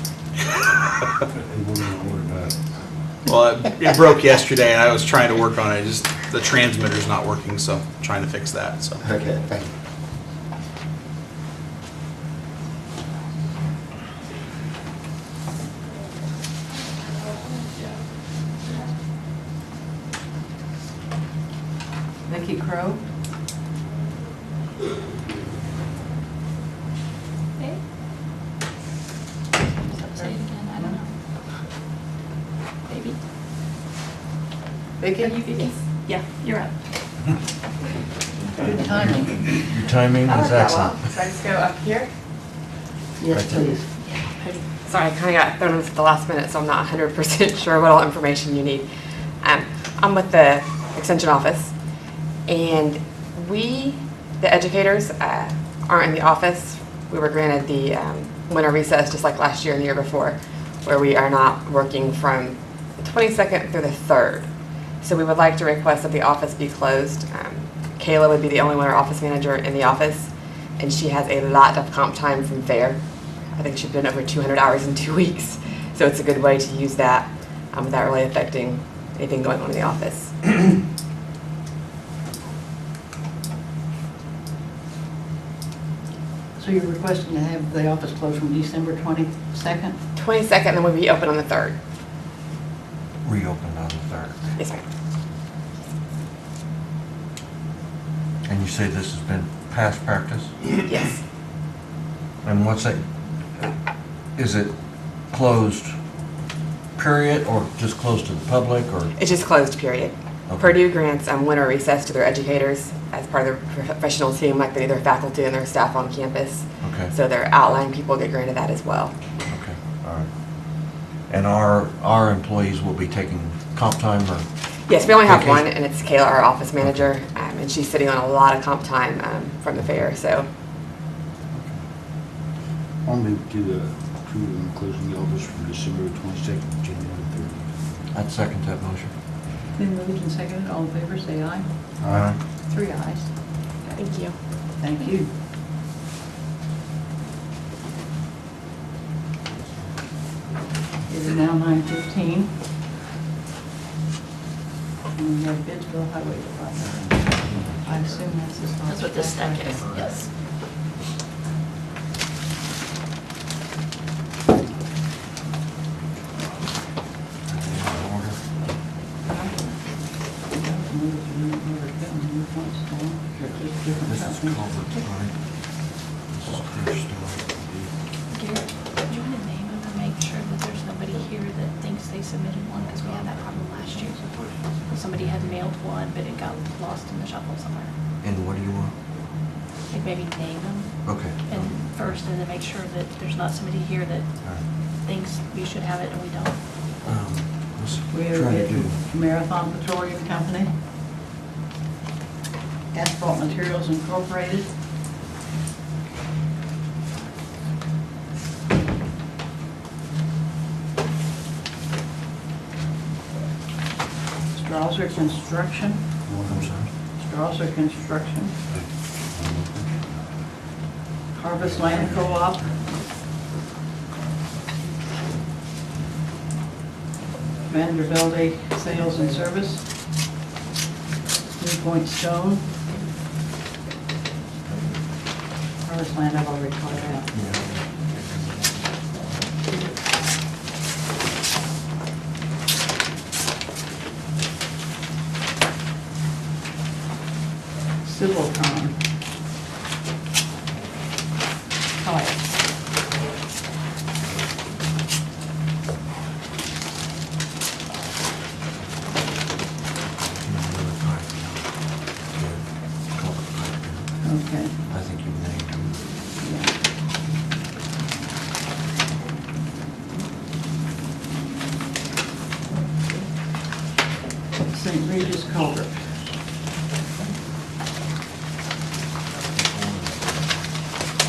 Well, it- it broke yesterday and I was trying to work on it, just the transmitter's not working, so trying to fix that, so. Okay, thank you. Vicki Crowe? Say it again, I don't know. Maybe. Vicki? Are you Vicky? Yeah, you're up. Good timing. Your timing is excellent. So I just go up here? Yes, please. Sorry, I kind of got thrown in at the last minute, so I'm not 100% sure what all information you need. Um, I'm with the Extension Office, and we, the educators, uh, aren't in the office. We were granted the um, winter recess, just like last year and the year before, where we are not working from the 22nd through the 3rd. So we would like to request that the office be closed. Um, Kayla would be the only winter office manager in the office, and she has a lot of comp time from FAIR. I think she's been over 200 hours in two weeks, so it's a good way to use that um, without really affecting anything going on in the office. So you're requesting to have the office closed from December 22nd? 22nd, then we'll be open on the 3rd. Reopened on the 3rd. Yes, ma'am. And you say this has been past practice? Yes. And what's that, is it closed period or just closed to the public or? It's just closed, period. Okay. Purdue grants um, winter recess to their educators as part of their professional team, like they do their faculty and their staff on campus. Okay. So their outline people get granted that as well. Okay, all right. And our, our employees will be taking comp time or, Yes, we only have Okay. one, and it's Kayla, our office manager, um, and she's sitting on a lot of comp time um, from the fair, so I'll move to uh, approve and closing the office from December 22nd to January 30th. I'd second that motion. Been moved and seconded, all in favor, say aye. Three ayes. thank you. Thank you. It is now 9:15. And we have Bidsville Highway Department. I assume that's the That's what this deck is, yes. This is This Culvert Drive. This is Clear Story. Garrett, do you want to name them and make sure that there's nobody here that thinks they submitted one? Because we had that problem last year. Somebody had mailed one, but it got lost in the shuffle somewhere. And what do you want? Like maybe name them Okay. and first, and then make sure that there's not somebody here that Um, All right. thinks we should have it and we don't. Um, let's We try are to do. with Marathon Petroleum Company, Asphalt Materials Incorporated. Strasser Construction, I'm sorry. Strasser Construction, Harvest Land Co-op, Vanderbilt Sales and Service, New Point Stone, Harvest Land, I've already called out. Civil Con. Hi. Culvert Drive. Okay. I think you named